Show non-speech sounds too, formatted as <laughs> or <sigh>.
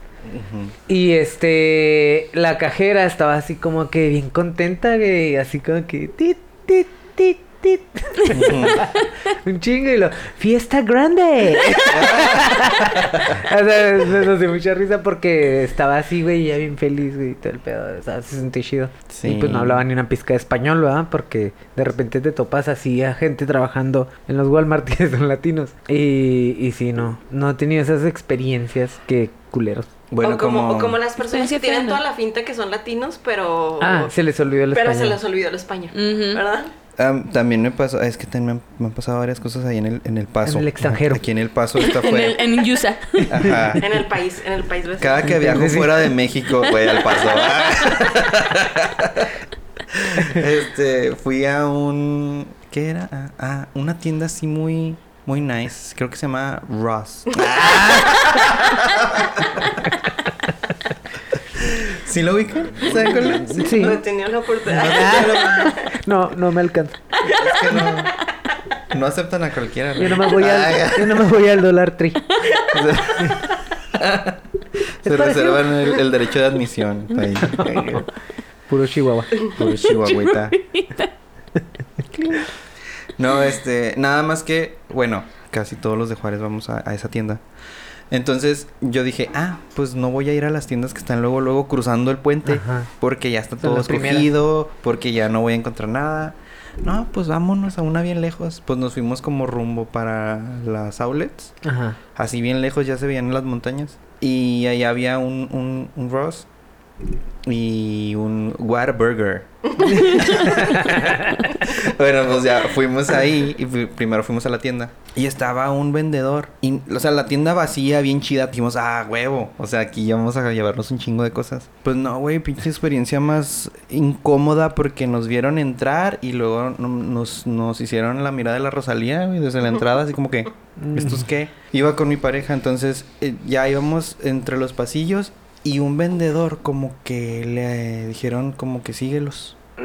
Y este, la cajera estaba así como que bien contenta, güey, así como que tit, tit, tit, tit. Un chingo y lo, fiesta grande. <laughs> o sea, nos nos dio mucha risa porque estaba así, güey, ya bien feliz, güey, y todo el pedo, o sea, se sentía chido. Sí. Y pues no hablaba ni una pizca de español, ¿verdad? Porque de repente te topas así a gente trabajando en los Walmart <laughs> que son latinos. Y, y sí, no, no he tenido esas experiencias que culeros. Bueno, o como, como, o como las personas Experiencia que tienen plena. toda la finta que son latinos, pero. Ah, se les olvidó el Oh. pero se español. les olvidó el español. Ujú. ¿Verdad? Am, Ah, también me pasó, es que también me han, me han pasado varias cosas ahí en el, en el paso. En el extranjero. Aquí en el paso, <laughs> esta En, el, fue. en <laughs> Yusa. Ajá. En el país, en el país vecino. Cada que viajo Entonces, sí. fuera de México, güey, al <laughs> paso. <laughs> este, fui a un. ¿Qué era? Ah, ah, una tienda así muy. Muy nice. Creo que se llama <laughs> Ross. <laughs> ¿Sí lo ubican? ¿Saben cuál es? Sí. No he tenido la <laughs> oportunidad. Ah, No, no me alcanza. Es que no. No aceptan a cualquiera. Yo no me voy <laughs> Ay, al, yo no me voy al dólar tree. Se reservan el, el derecho de admisión. Ahí. Puro Chihuahua. <laughs> Puro chihuahuita. No, este, nada más que, bueno, casi todos los de Juárez vamos a, a esa tienda. Entonces yo dije, ah, pues no voy a ir a las tiendas que están luego, luego cruzando el puente, Ajá. porque ya está Son todo las primeras. escogido, porque ya no voy a encontrar nada. No, pues vámonos a una bien lejos. Pues nos fuimos como rumbo para las outlets. Ajá. Así bien lejos ya se veían las montañas. Y ahí había un, un, un Ross y un Whataburger. bueno, pues ya fuimos ahí y fu- primero fuimos a la tienda. Y estaba un vendedor. Y, o sea, la tienda vacía, bien chida. Dijimos, ah, huevo. O sea, aquí ya vamos a llevarnos un chingo de cosas. Pues no, güey, pinche experiencia más incómoda porque nos vieron entrar y luego no- nos, nos hicieron la mirada de la Rosalía, güey, desde la entrada, así como que, Mm. ¿estos qué? Iba con mi pareja, entonces eh, ya íbamos entre los pasillos Y un vendedor como que le dijeron como que síguelos.